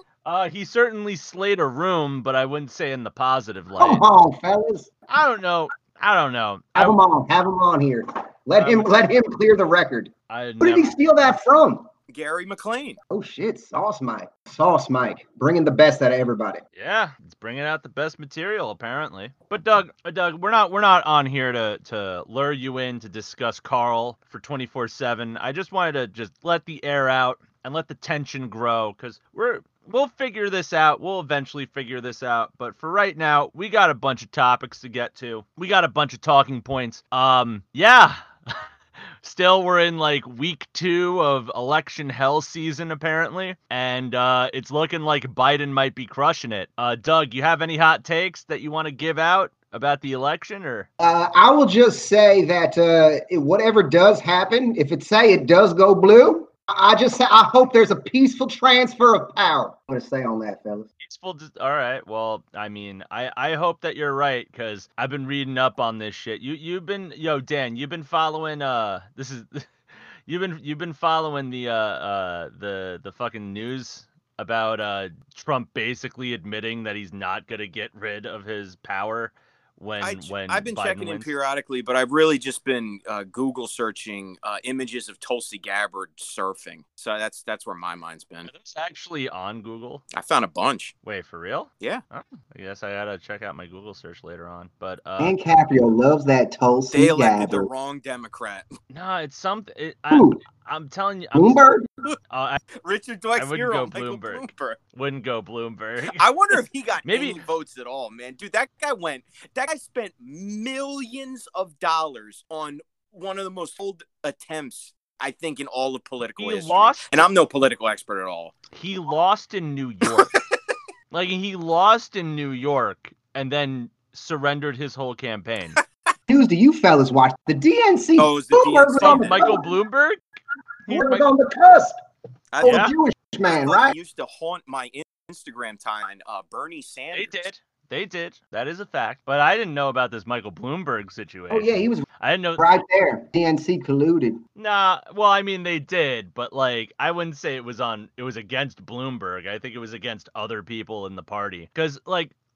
Uh, he certainly slayed a room, but I wouldn't say in the positive light. Come on, fellas. I don't know. I don't know. I, Have him on. Have him on here. Let him. Let him clear the record. I Who did never- he steal that from? Gary McLean. Oh shit, Sauce Mike. Sauce Mike, bringing the best out of everybody. Yeah, it's bringing out the best material apparently. But Doug, uh, Doug, we're not we're not on here to to lure you in to discuss Carl for 24/7. I just wanted to just let the air out and let the tension grow cuz we're we'll figure this out. We'll eventually figure this out, but for right now, we got a bunch of topics to get to. We got a bunch of talking points. Um yeah. Still, we're in like week two of election hell season, apparently, and uh, it's looking like Biden might be crushing it. Uh, Doug, you have any hot takes that you want to give out about the election, or Uh, I will just say that uh, it- whatever does happen, if it say it does go blue, I I just say I hope there's a peaceful transfer of power. What to say on that, fellas? peaceful? dis- All right. Well, I mean, I I hope that you're right because I've been reading up on this shit. You you've been yo Dan, you've been following. Uh, this is you've been you've been following the uh uh the the fucking news about uh Trump basically admitting that he's not gonna get rid of his power when I, when have been Biden checking in wins. periodically, but I've really just been uh, Google searching uh, images of Tulsi Gabbard surfing. So that's that's where my mind's been. Are those actually on Google? I found a bunch. Wait, for real? Yeah. Oh, I guess I gotta check out my Google search later on. But uh, Dan Caprio loves that Tulsi They elected the Gabbard. wrong Democrat. no, it's something. It, I, Who? I'm telling you, I'm, uh, Bloomberg. I Richard Dwight's I wouldn't hero, go Michael Bloomberg. Bloomberg. wouldn't go Bloomberg. I wonder if he got Maybe- any votes at all, man. Dude, that guy went. That guy spent millions of dollars on one of the most old attempts, I think, in all of political He history. lost- and I'm no political expert at all. he lost in New York. like he lost in New York and then surrendered his whole campaign. News do you fellas watch? The DNC. Oh, it was the Bloomberg was DNC. Oh, on the Michael cusp. Bloomberg? He- Bloomberg was Mi- on the cusp. Oh, I, Old Yeah. Jewish man, fucking right? used to haunt my in- Instagram time. Uh, Bernie Sanders. They did. They did. That is a fact. But I didn't know about this Michael Bloomberg situation. Oh yeah, he was I didn't know. right there. DNC colluded. Nah. Well, I mean, they did, but like, I wouldn't say it was on. It was against Bloomberg. I think it was against other people in the party. Because like,